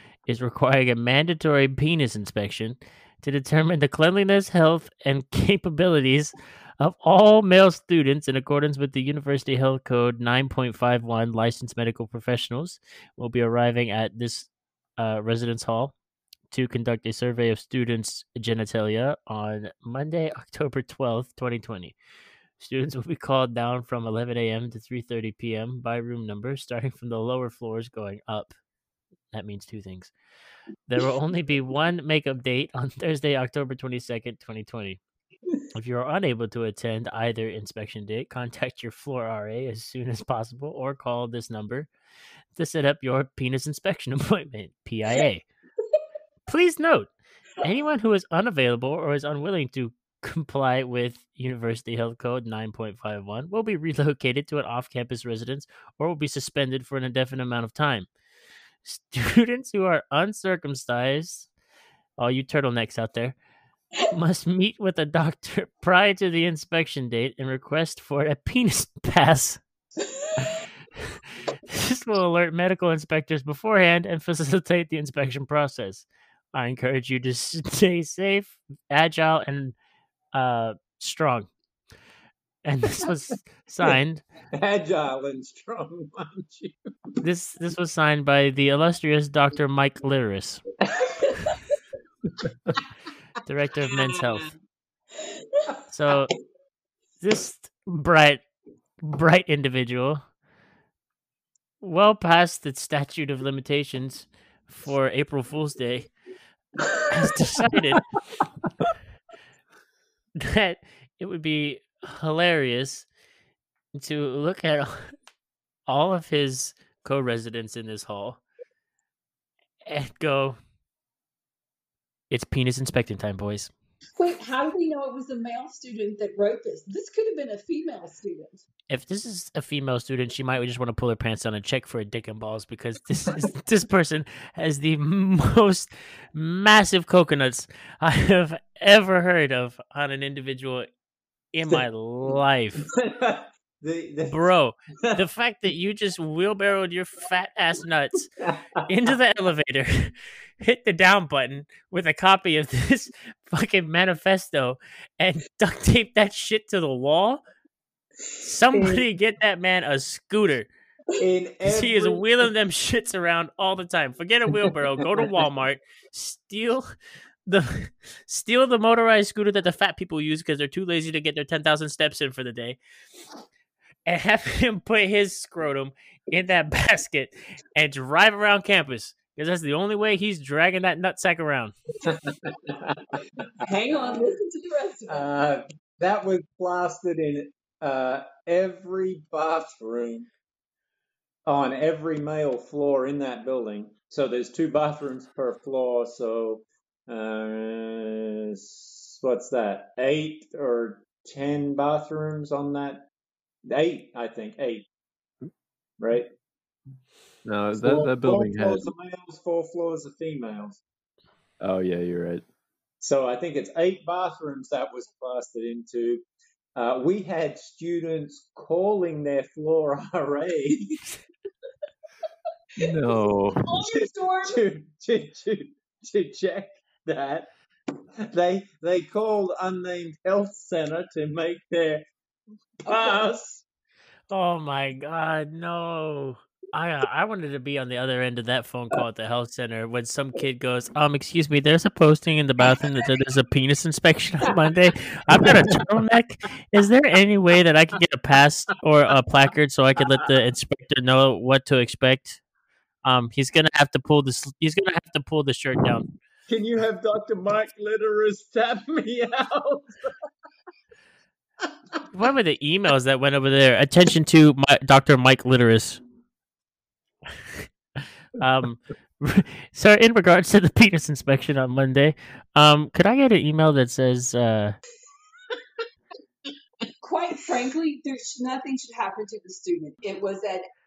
is requiring a mandatory penis inspection to determine the cleanliness, health, and capabilities of all male students in accordance with the University Health Code 9.51. Licensed medical professionals will be arriving at this uh, residence hall to conduct a survey of students' genitalia on Monday, October 12th, 2020. Students will be called down from 11 a.m. to 3:30 p.m. by room number, starting from the lower floors going up. That means two things. There will only be one makeup date on Thursday, October 22nd, 2020. If you are unable to attend either inspection date, contact your floor RA as soon as possible or call this number to set up your penis inspection appointment, PIA. Please note, anyone who is unavailable or is unwilling to comply with University Health Code 9.51 will be relocated to an off campus residence or will be suspended for an indefinite amount of time. Students who are uncircumcised, all you turtlenecks out there, must meet with a doctor prior to the inspection date and request for a penis pass. this will alert medical inspectors beforehand and facilitate the inspection process. I encourage you to stay safe, agile, and uh, strong. And this was signed. Agile and strong, mind you. This this was signed by the illustrious Dr. Mike Litteris, director of Men's Health. So this bright bright individual well past the statute of limitations for April Fool's Day has decided that it would be hilarious to look at all of his co-residents in this hall and go it's penis inspecting time boys Wait, how do we know it was a male student that wrote this? This could have been a female student. if this is a female student she might just want to pull her pants down and check for a dick and balls because this is, this person has the most massive coconuts i have ever heard of on an individual in my life the, the, bro the fact that you just wheelbarrowed your fat ass nuts into the elevator, hit the down button with a copy of this fucking manifesto, and duct tape that shit to the wall. Somebody get that man a scooter. 'cause he is wheeling them shits around all the time. Forget a wheelbarrow. Go to Walmart, steal the steal the motorized scooter that the fat people use because they're too lazy to get their ten thousand steps in for the day, and have him put his scrotum in that basket and drive around campus because that's the only way he's dragging that nutsack around. Hang on, listen to the rest of it. uh, that was plastered in uh, every bathroom on every male floor in that building. So there's two bathrooms per floor. So uh, what's that? Eight or ten bathrooms on that? Eight, I think. Eight. Right. No, that Four- that building four had. floors of males, four floors of females. Oh yeah, you're right. So I think it's eight bathrooms that was plastered into. Uh, we had students calling their floor RA No. Hold to, to, to, to check that. They they called unnamed health center to make their pass. Oh my god, no. I I wanted to be on the other end of that phone call at the health center when some kid goes, um, excuse me, there's a posting in the bathroom that there's a penis inspection on Monday. I've got a turtleneck. Is there any way that I could get a pass or a placard so I could let the inspector know what to expect? Um, he's gonna have to pull this. He's gonna have to pull the shirt down. Can you have Dr. Mike Litteris tap me out? What were the emails that went over there? Attention to my, Dr. Mike Litteris. um, so in regards to the penis inspection on Monday, um, could I get an email that says, uh, Quite frankly, there's nothing should happen to the student. It was a